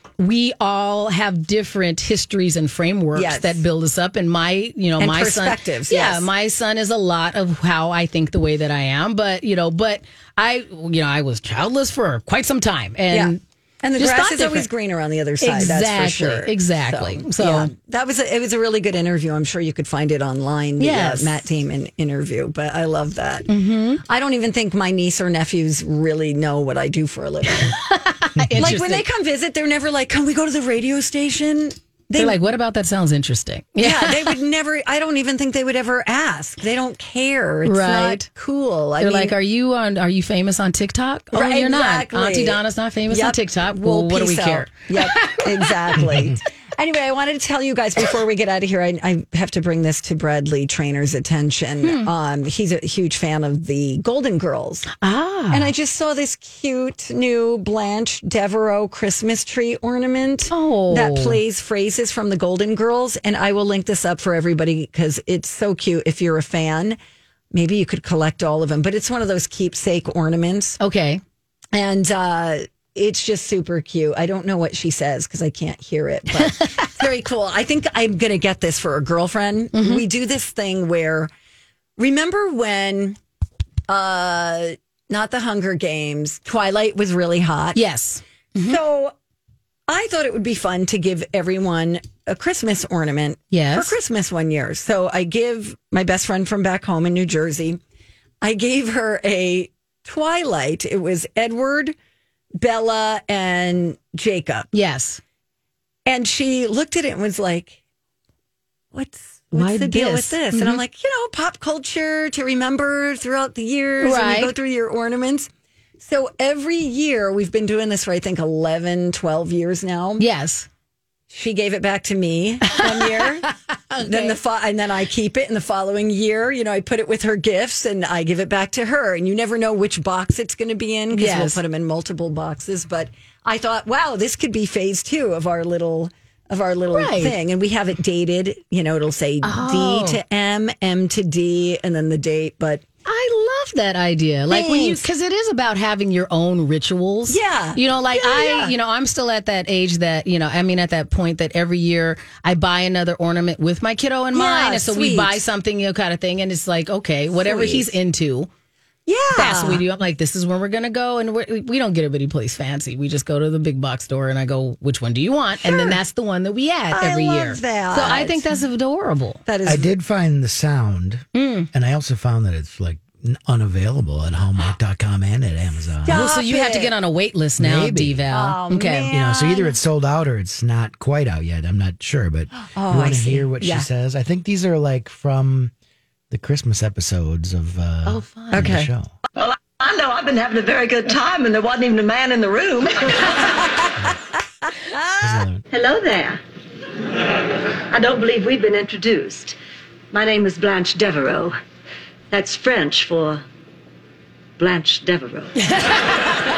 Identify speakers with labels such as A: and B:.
A: we all have different histories and frameworks
B: Yes.
A: that build us up and my you know
B: And
A: my
B: perspectives,
A: son yeah
B: yes.
A: my son is a lot of how I think the way that I am, but you know, but I, you know, I was childless for quite some time, and
B: yeah. And the
A: just
B: grass
A: thought
B: is always
A: different.
B: greener on the other side. That's for sure.
A: Exactly, exactly. So-
B: that was a, it. Was a really good interview. I'm sure you could find it online. The, uh,
A: Yes. Mm-hmm.
B: Matt Damon interview. But I love that. I don't even think my niece or nephews really know what I do for a living. like when
A: Interesting.
B: they come visit, they're never like, "Can we go to the radio station?" They
A: They're like, "What about that? Sounds interesting." Yeah,
B: yeah, they would never. I don't even think they would ever ask. They don't care. It's
A: Right.
B: not cool. I
A: they're
B: mean,
A: like, "Are you on? Are you famous on TikTok?" Oh,
B: Right,
A: you're
B: exactly.
A: not. Auntie Donna's not famous on
B: Yep.
A: TikTok.
B: Well,
A: Well, what do we
B: peace out.
A: care?
B: Yep, exactly. anyway, I wanted to tell you guys before we get out of here, I, I have to bring this to Bradley Trainer's attention.
A: Hmm.
B: Um, he's a huge fan of the Golden Girls.
A: Ah,
B: And I just saw this cute new Blanche Devereaux Christmas tree ornament
A: Oh.
B: that plays phrases from the Golden Girls. And I will link this up for everybody because it's so cute. If you're a fan, maybe you could collect all of them, but it's one of those keepsake ornaments.
A: okay.
B: And uh, it's just super cute. I don't know what she says because I can't hear it, but it's very cool. I think I'm going to get this for a girlfriend. We do this thing where, remember when, uh, not the Hunger Games, Twilight was really hot.
A: Yes.
B: So I thought it would be fun to give everyone a Christmas ornament
A: Yes.
B: for Christmas one year. So I give my best friend from back home in New Jersey, I gave her a Twilight, it was Edward, Bella, and Jacob.
A: Yes.
B: And she looked at it and was like, what's what's
A: Why
B: the deal with
A: this?
B: this? And
A: Mhm.
B: I'm like, you know, pop culture to remember throughout the years and
A: Right.
B: you go through your ornaments. So every year we've been doing this for I think 11, 12 years now.
A: Yes.
B: She gave it back to me one year. Then the fo- and then I keep it and the following year, you know, I put it with her gifts and I give it back to her and you never know which box it's going to be in because
A: Yes.
B: we'll put them in multiple boxes, but I thought, wow, this could be phase 2 of our little of our little
A: Right.
B: thing and we have it dated, you know, it'll say
A: Oh.
B: D to M, M to D and then the date, but
A: I love that idea. Like when you,
B: Thanks.
A: because it is about having your own rituals.
B: Yeah.
A: You know, like
B: Yeah,
A: I,
B: yeah.
A: you know, I'm still at that age that, you know, I mean, at that point that every year I buy another ornament with my kiddo in
B: Yeah,
A: mind. And so we
B: sweet.
A: buy something, you know, kind of thing. And it's like, okay, whatever
B: Sweet.
A: he's into,
B: yeah.
A: that's what we do. I'm like, this is where we're going to go. And we're, we don't get everybody place fancy. We just go to the big box store and I go, which one do you want? And then that's the one that we add
B: I
A: every
B: love
A: year.
B: that.
A: So I think that's adorable.
B: That is
C: I did find the sound, and I also found that it's like n- unavailable at Hallmark.com and at Amazon.
A: Well, so you have to
B: it.
A: get on a wait list now,
C: Maybe.
A: D-Val.
B: Oh,
A: okay.
B: man.
C: You know, so either it's sold out or it's not quite out yet. I'm not sure, but you
B: I
C: want to
B: see.
C: hear what
B: Yeah.
C: she says. I think these are like from the Christmas episodes of uh,
A: Oh, fun.
C: of the
B: Okay.
C: show.
D: Well, I- I know I've been having a very good time, and there wasn't even a man in the room.
C: There's another one.
D: Hello there. I don't believe we've been introduced. My name is Blanche Devereaux. That's French for Blanche Devereaux.